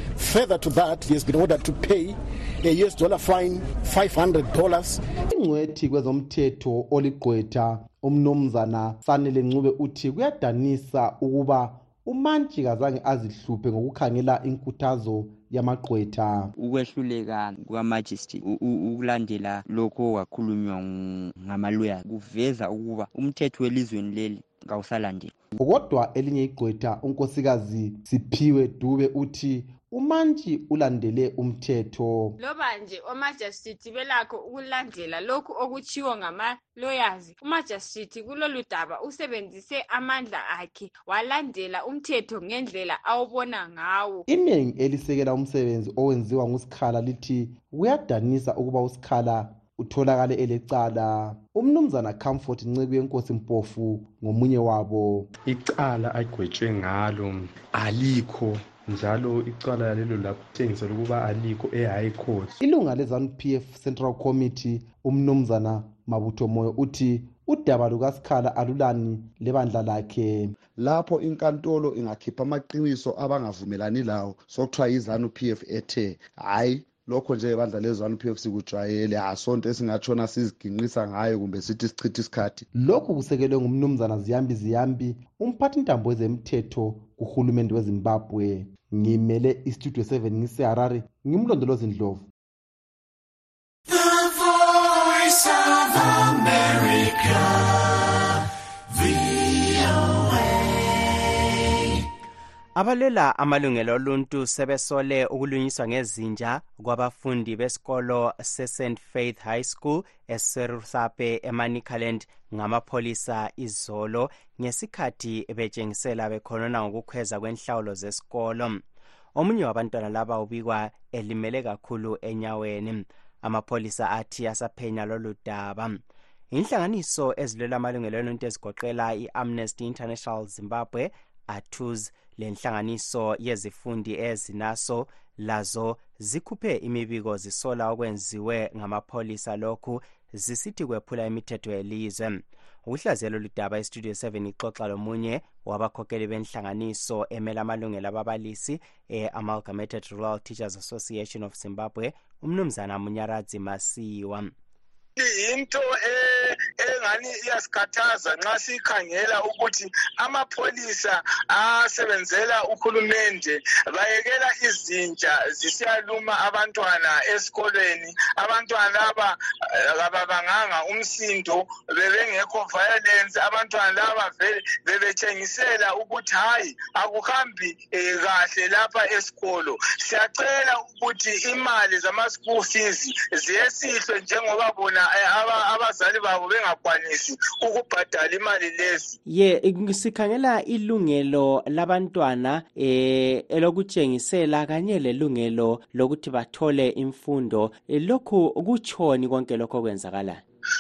Further to that, he has been ordered to pay a US dollar fine $500. ingcwethi kwezomthetho oligqwetha umnumzana sanele ncube uthi kuyadanisa ukuba umantshi kazange azihluphe ngokukhangela inkuthazo yamagqwetha. Ukwehluleka kukamajistri ukulandela lokho kwakhulunywa ngamaloya kuveza ukuba umthetho welizweni leli kawusalandeli. Kodwa elinye igqwetha unkosikazi siphiwe dube uthi umantshi ulandele umthetho. Loba nje omajistrate belakho ukulandela lokhu okutshiwo ngama-lawyers umajistrate kulolu daba usebenzise amandla akhe walandela umthetho ngendlela awubona ngawo. Iningi elisekela umsebenzi owenziwa ngusikhala lithi kuyadanisa ukuba usikhala utholakale elecala. Umnumzana comfort nceko yenkosi mpofu ngomunye wabo. Icala agwetshwe ngalo alikho njalo icala lelo lakutshengisela ukuba alikho e-high court. Ilunga le-zanu p f central committee umnumzana mabutho moyo uthi udaba lukasikhala alulani lebandla lakhe. Lapho inkantolo ingakhipha amaqiniso abangavumelani lawo sokuthiwa yizanu p f ethe hhayi lokho nje ibandla lezanu p f c kujwayele asonto esingatshona siziginqisa ngayo kumbe sithi sichithe isikhathi. Lokhu kusekelwe ngumnumzana ziyambi ziyambi umphathintambo wezemthetho kuhulumende wezimbabwe. Ngimele istudio 7 ngiseharare ngimlondolozi abalwela amalungelo oluntu sebesole ukulunyiswa ngezinja kwabafundi besikolo se-st faith high school eserusape emanicaland ngamapholisa izolo ngesikhathi betshengisela bekhonona ngokukhweza kwenhlawulo zesikolo. Omunye wabantwana laba ubikwa elimele kakhulu enyaweni amapholisa athi asaphenya lolu daba. Inhlanganiso ezilwela amalungelo oluntu ezigoqela i-amnesty international zimbabwe atus lenhlanganiso yezifundi ezinaso lazo zikhuphe imibiko zisola okwenziwe ngamapholisa. Lokhu zisithi kwephula imithetho yelizwe. Ukuhlaziyela lolu daba istudio 7 ixoxa lomunye wabakhokheli benhlanganiso emela amalungelo ababalisi e-amalgamated rural teachers association of zimbabwe umnumzana munyaradzi masiwa. Yinto engani iyasikhathaza nxa sikhangela ukuthi amapholisa asebenzela uhulumende bayekela izinja zisiyaluma abantwana esikolweni. Abantwana laba kababanganga umsindo bebengekho violence. Abantwana laba bebetshengisela ukuthi hayi akuhambi kahle lapha esikolo. Siyacela ukuthi imali zama-school fees ziyesihlwe njengoba bona abazali babo bengakwanisi ukubhadala imali lezi. Ye sikhangela ilungelo labantwana eh elokutshengisela kanye lelungelo lokuthi bathole imfundo. Lokhu kutshoni konke lokho kwenzakalayo